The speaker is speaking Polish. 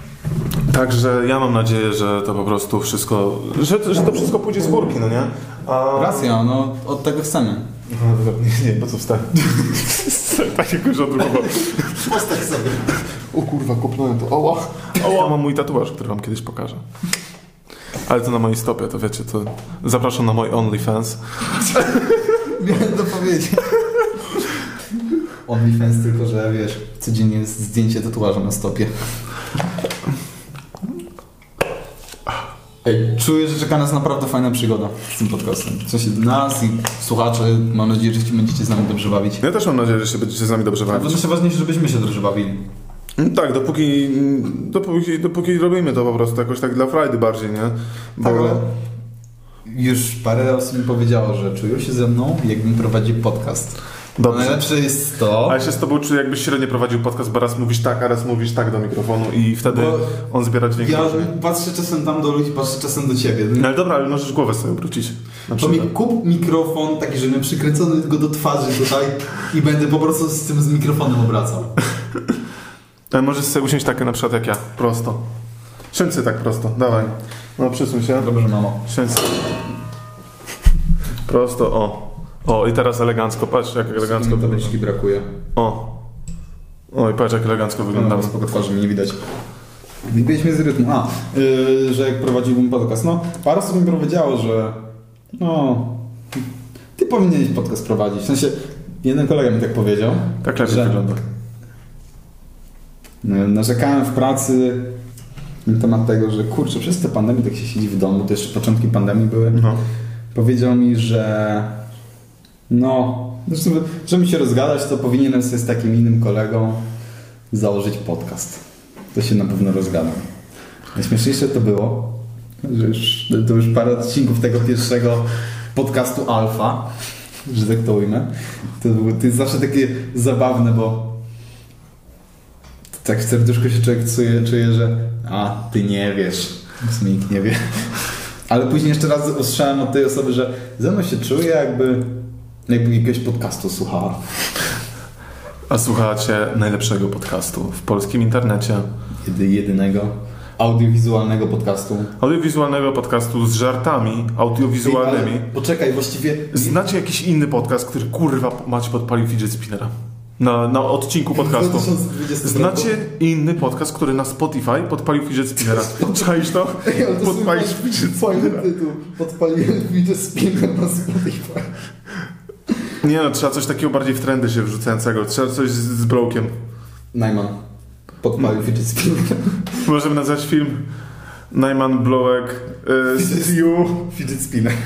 Także ja mam nadzieję, że to po prostu wszystko, że, że to wszystko pójdzie z górki, no nie? A... Racja, no od tego chcemy. No, dobra, nie, nie, po co wstałem? tak jak już odruchowo. Postać sobie. O kurwa, kopnąłem to, oła. Ja mam mój tatuaż, który wam kiedyś pokażę. Ale to na mojej stopie, to wiecie, to zapraszam na mój OnlyFans. Miałem to powiedzieć. OnlyFans tylko, że wiesz, codziennie jest zdjęcie tatuażu na stopie. Ej, czuję, że czeka nas naprawdę fajna przygoda z tym podcastem. W sensie nas i słuchaczy, mam nadzieję, że się będziecie z nami dobrze bawić. Ja też mam nadzieję, że się będziecie z nami dobrze Ale bawić. to się ważniejsze, żebyśmy się dobrze bawili. No Tak, dopóki, dopóki, dopóki robimy to po prostu jakoś tak dla frajdy bardziej, nie? Bo, Tak, ale już parę osób mi powiedziało, że czują się ze mną, jakbym prowadził podcast. Dobrze. Najlepsze jest to... A ja się z tobą czuję, jakbyś średnio prowadził podcast, bo raz mówisz tak, a raz mówisz tak do mikrofonu i wtedy Bo on zbiera dźwięk. Ja różny. patrzę czasem tam do ludzi, patrzę czasem do ciebie. No ale dobra, ale możesz głowę sobie obrócić. Na To mi przykład. kup mikrofon taki, że miałem przykręcony go do twarzy tutaj i będę po prostu z tym z mikrofonem obracał. Ale E, możesz sobie usiąść takie na przykład jak ja, prosto. Siądź sobie tak prosto, dawaj. No przesuń się. Dobrze, mamo. Siądź sobie. Prosto, o. O, i teraz elegancko, patrz jak elegancko wygląda. tabliczki brakuje. O. Oj, patrz jak elegancko Wygląda wyglądam. no, spoko twarzy, mi nie widać. Wybiliśmy z rytmu. A, yy, że jak prowadziłbym podcast. No, parę osób mi powiedziało, że no, ty powinieneś podcast prowadzić. W sensie, jeden kolega mi tak powiedział. Tak lepiej że- wygląda. Nie, No, Narzekałem w pracy na temat tego, że kurczę, przez te pandemie tak się siedzi w domu, też początki pandemii były. No. Powiedział mi, że no, zresztą, żeby się rozgadać, to powinienem sobie z takim innym kolegą założyć podcast. To się na pewno rozgadam. Najśmieszniejsze to było, że już, to już parę odcinków tego pierwszego podcastu Alfa, że tak to ujmę. To, było, to jest zawsze takie zabawne, bo tak w serduszku się człowiek czuje, czuje że a, ty nie wiesz. W sumie nikt nie wie. Ale później jeszcze raz usłyszałem od tej osoby, że ze mną się czuje jakby, jakby jakiegoś podcastu słuchała. A słuchacie najlepszego podcastu w polskim internecie. Jedy, jedynego audiowizualnego podcastu. Audiowizualnego podcastu z żartami audiowizualnymi. Ej, ale Poczekaj, właściwie... Znacie jakiś inny podcast, który kurwa macie podpalił fidget spinnera? Na, na odcinku no podcastu. 2020 Znacie inny podcast, który na Spotify podpalił fidget spinnera? Czaisz to? Ej, ale to Podpalił są fidget Fajny spinnera. tytuł. Podpaliłem widzę spinę na Spotify. Nie no, trzeba coś takiego bardziej w trendy się wrzucającego. Trzeba coś z, z brołkiem. Najman. Podpalił widzę spinę. Możemy nazwać film Najman Blołek y, CCU. Fidget spinner.